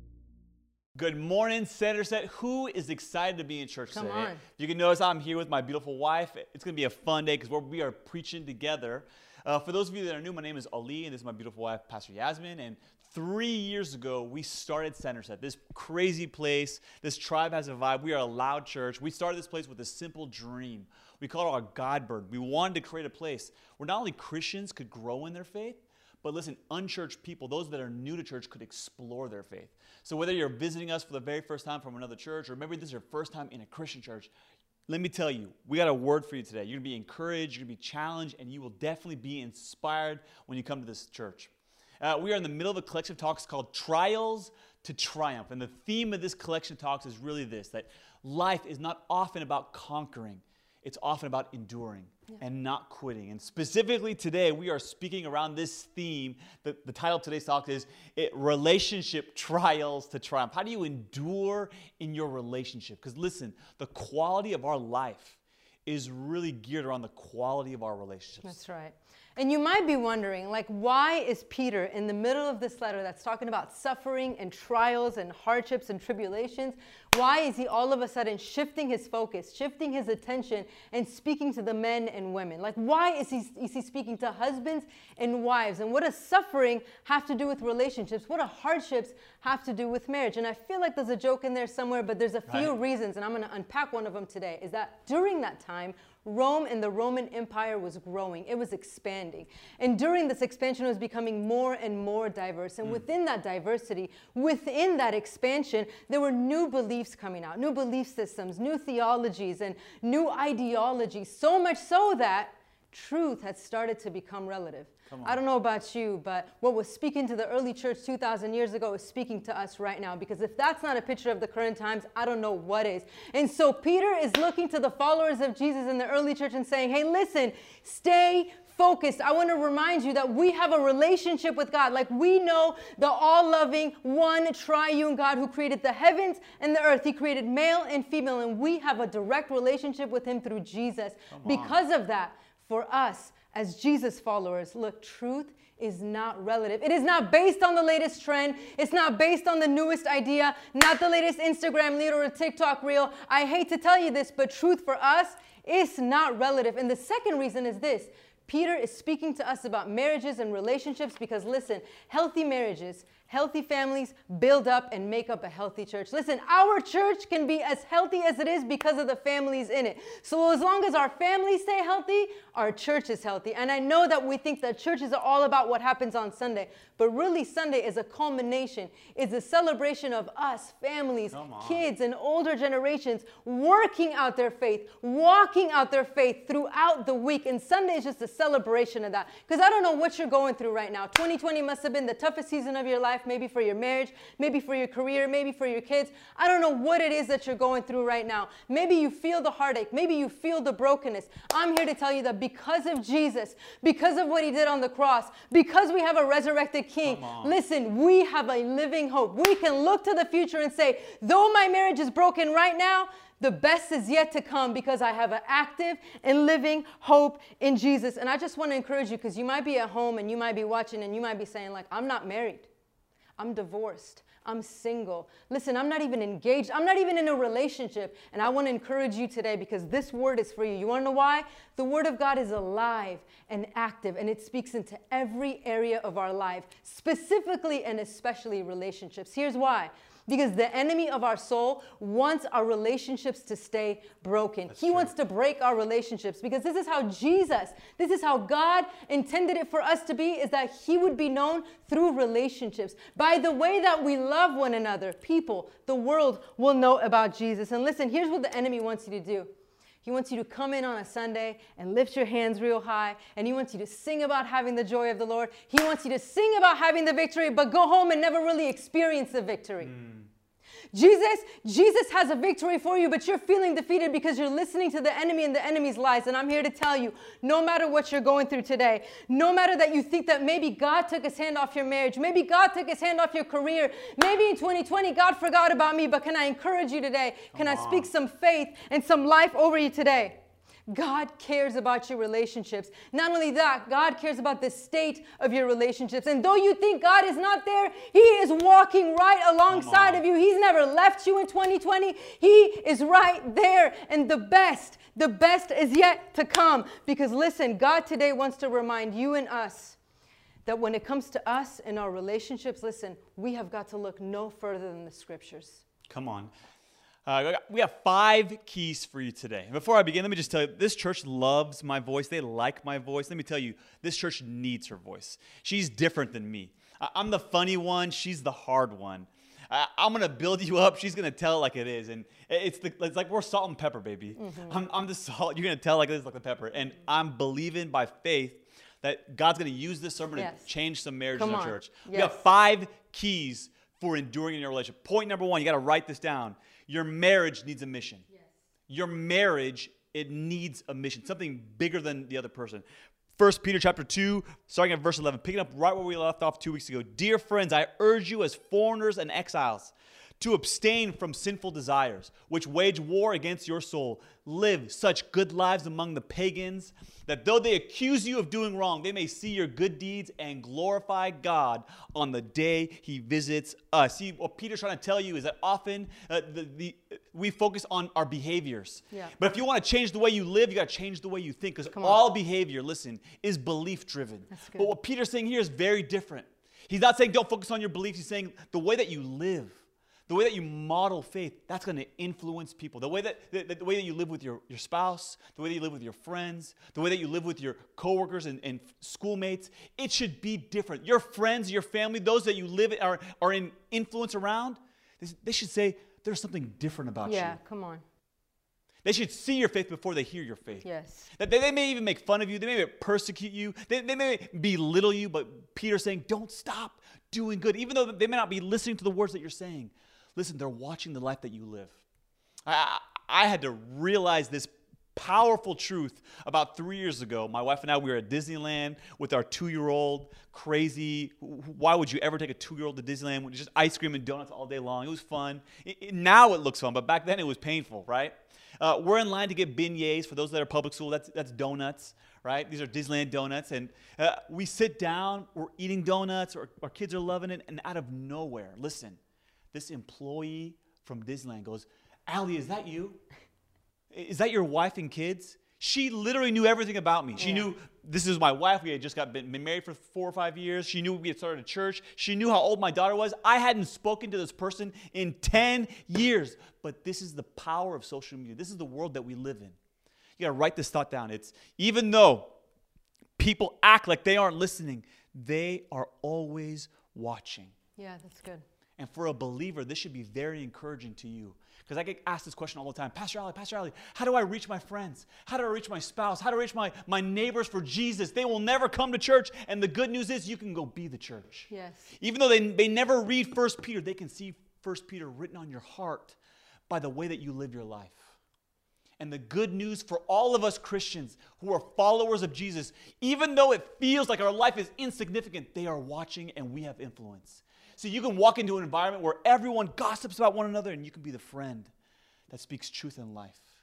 Good morning, Center Set. Who is excited to be in church Come today? on. You can notice I'm here with my beautiful wife. It's going to be a fun day because we are preaching together. Uh, for those of you that are new, my name is Ali, and this is my beautiful wife, Pastor Yasmin. And three years ago, we started Center Set, this crazy place. This tribe has a vibe. We are a loud church. We started this place with a simple dream. We called it our God bird. We wanted to create a place where not only Christians could grow in their faith, but listen, unchurched people, those that are new to church, could explore their faith. So whether you're visiting us for the very first time from another church, or maybe this is your first time in a Christian church, let me tell you, we got a word for you today. You're gonna be encouraged, you're gonna be challenged, and you will definitely be inspired when you come to this church. Uh, we are in the middle of a collection of talks called Trials to Triumph. And the theme of this collection of talks is really this that life is not often about conquering, it's often about enduring and not quitting. And specifically today, we are speaking around this theme. The, the title of today's talk is it, Relationship Trials to Triumph. How do you endure in your relationship? Because listen, the quality of our life is really geared around the quality of our relationships. That's right. And you might be wondering, like, why is Peter in the middle of this letter that's talking about suffering and trials and hardships and tribulations? Why is he all of a sudden shifting his focus, shifting his attention, and speaking to the men and women? Like, why is he, is he speaking to husbands and wives? And what does suffering have to do with relationships? What do hardships have to do with marriage? And I feel like there's a joke in there somewhere, but there's a few Right. reasons, and I'm going to unpack one of them today. Is that during that time, Rome and the Roman Empire was growing, it was expanding. And during this expansion, it was becoming more and more diverse. And hmm. within that diversity, within that expansion, there were new beliefs coming out, new belief systems, new theologies, and new ideologies. So much so that truth had started to become relative. I don't know about you, but what was speaking to the early church 2,000 years ago is speaking to us right now. Because if that's not a picture of the current times, I don't know what is. And so Peter is looking to the followers of Jesus in the early church and saying, hey, listen, stay focused. I want to remind you that we have a relationship with God. Like we know the all loving, one triune God who created the heavens and the earth. He created male and female, and we have a direct relationship with Him through Jesus. Because of that, for us as Jesus followers, look, truth is not relative. It is not based on the latest trend. It's not based on the newest idea, not the latest Instagram lead or a TikTok reel. I hate to tell you this, but truth for us is not relative. And the second reason is this Peter is speaking to us about marriages and relationships because, listen, healthy marriages, healthy families build up and make up a healthy church. Listen, our church can be as healthy as it is because of the families in it. So, as long as our families stay healthy, our church is healthy. And I know that we think that churches are all about what happens on Sunday, but really, Sunday is a culmination, is a celebration of us, families, kids, and older generations working out their faith, walking out their faith throughout the week. And Sunday is just a celebration of that. Because I don't know what you're going through right now. 2020 must have been the toughest season of your life, maybe for your marriage, maybe for your career, maybe for your kids. I don't know what it is that you're going through right now. Maybe you feel the heartache, maybe you feel the brokenness. I'm here to tell you that because of Jesus, because of what he did on the cross, because we have a resurrected king, listen, we have a living hope. We can look to the future and say, though my marriage is broken right now, the best is yet to come because I have an active and living hope in Jesus. And I just want to encourage you because you might be at home and you might be watching and you might be saying, like, I'm not married. I'm divorced. I'm single. Listen, I'm not even engaged. I'm not even in a relationship. And I want to encourage you today because this word is for you. You want to know why? The word of God is alive and active and it speaks into every area of our life, specifically and especially relationships. Here's why. Because the enemy of our soul wants our relationships to stay broken. he true. wants to break our relationships because this is how Jesus, this is how God intended it for us to be, is that He would be known through relationships. By the way that we love one another, people, the world will know about Jesus. And listen, here's what the enemy wants you to do. He wants you to come in on a Sunday and lift your hands real high, and he wants you to sing about having the joy of the Lord. He wants you to sing about having the victory, but go home and never really experience the victory. Hmm. Jesus, Jesus has a victory for you, but you're feeling defeated because you're listening to the enemy and the enemy's lies. And I'm here to tell you, no matter what you're going through today, no matter that you think that maybe God took his hand off your marriage, maybe God took his hand off your career, maybe in 2020 God forgot about me, but can I encourage you today? Can Come I speak on. some faith and some life over you today? God cares about your relationships. Not only that, God cares about the state of your relationships. And though you think God is not there, He is walking right alongside of you. He's never left you in 2020. He is right there. And the best, the best is yet to come. Because listen, God today wants to remind you and us that when it comes to us and our relationships, listen, we have got to look no further than the scriptures. Come on. Uh, we have five keys for you today. Before I begin, let me just tell you this church loves my voice. They like my voice. Let me tell you, this church needs her voice. She's different than me. I'm the funny one, she's the hard one. I'm gonna build you up. She's gonna tell it like it is, and it's the, it's like we're salt and pepper, baby. Mm-hmm. I'm, I'm the salt. You're gonna tell like this, like the pepper, and I'm believing by faith that God's gonna use this sermon yes. to change some marriages in our on. church. Yes. We have five keys for enduring in your relationship. Point number one, you gotta write this down. Your marriage needs a mission. Yes. Your marriage, it needs a mission, something bigger than the other person. First Peter chapter 2, starting at verse 11, picking up right where we left off two weeks ago. Dear friends, I urge you as foreigners and exiles to abstain from sinful desires, which wage war against your soul. Live such good lives among the pagans that though they accuse you of doing wrong, they may see your good deeds and glorify God on the day he visits us. See, what Peter's trying to tell you is that often uh, the, the, we focus on our behaviors. Yeah. But if you want to change the way you live, you got to change the way you think because all behavior, listen, is belief driven. But what Peter's saying here is very different. He's not saying don't focus on your beliefs, he's saying the way that you live the way that you model faith, that's going to influence people. The way that, the, the, way that you live with your, your spouse, the way that you live with your friends, the way that you live with your coworkers and, and schoolmates, it should be different. Your friends, your family, those that you live are, are in influence around, they they should say, there's something different about yeah, you. Yeah, come on. They should see your faith before they hear your faith. Yes. That they, they may even make fun of you. They may persecute you. They, they may belittle you. But Peter's saying, don't stop doing good, even though they may not be listening to the words that you're saying. Listen, they're watching the life that you live. I, I had to realize this powerful truth about three years ago. My wife and I, we were at Disneyland with our two year old, crazy. Why would you ever take a two year old to Disneyland? With just ice cream and donuts all day long. It was fun. It, it, now it looks fun, but back then it was painful, right? Uh, we're in line to get beignets. For those that are public school, that's, that's donuts, right? These are Disneyland donuts. And uh, we sit down, we're eating donuts, our, our kids are loving it, and out of nowhere, listen, this employee from Disneyland goes, Allie, is that you? Is that your wife and kids? She literally knew everything about me. She yeah. knew this is my wife. We had just got been married for four or five years. She knew we had started a church. She knew how old my daughter was. I hadn't spoken to this person in 10 years. But this is the power of social media. This is the world that we live in. You gotta write this thought down. It's even though people act like they aren't listening, they are always watching. Yeah, that's good. And for a believer, this should be very encouraging to you. Because I get asked this question all the time Pastor Ali, Pastor Ali, how do I reach my friends? How do I reach my spouse? How do I reach my, my neighbors for Jesus? They will never come to church. And the good news is you can go be the church. Yes. Even though they, they never read First Peter, they can see First Peter written on your heart by the way that you live your life. And the good news for all of us Christians who are followers of Jesus, even though it feels like our life is insignificant, they are watching and we have influence. So you can walk into an environment where everyone gossips about one another and you can be the friend that speaks truth in life.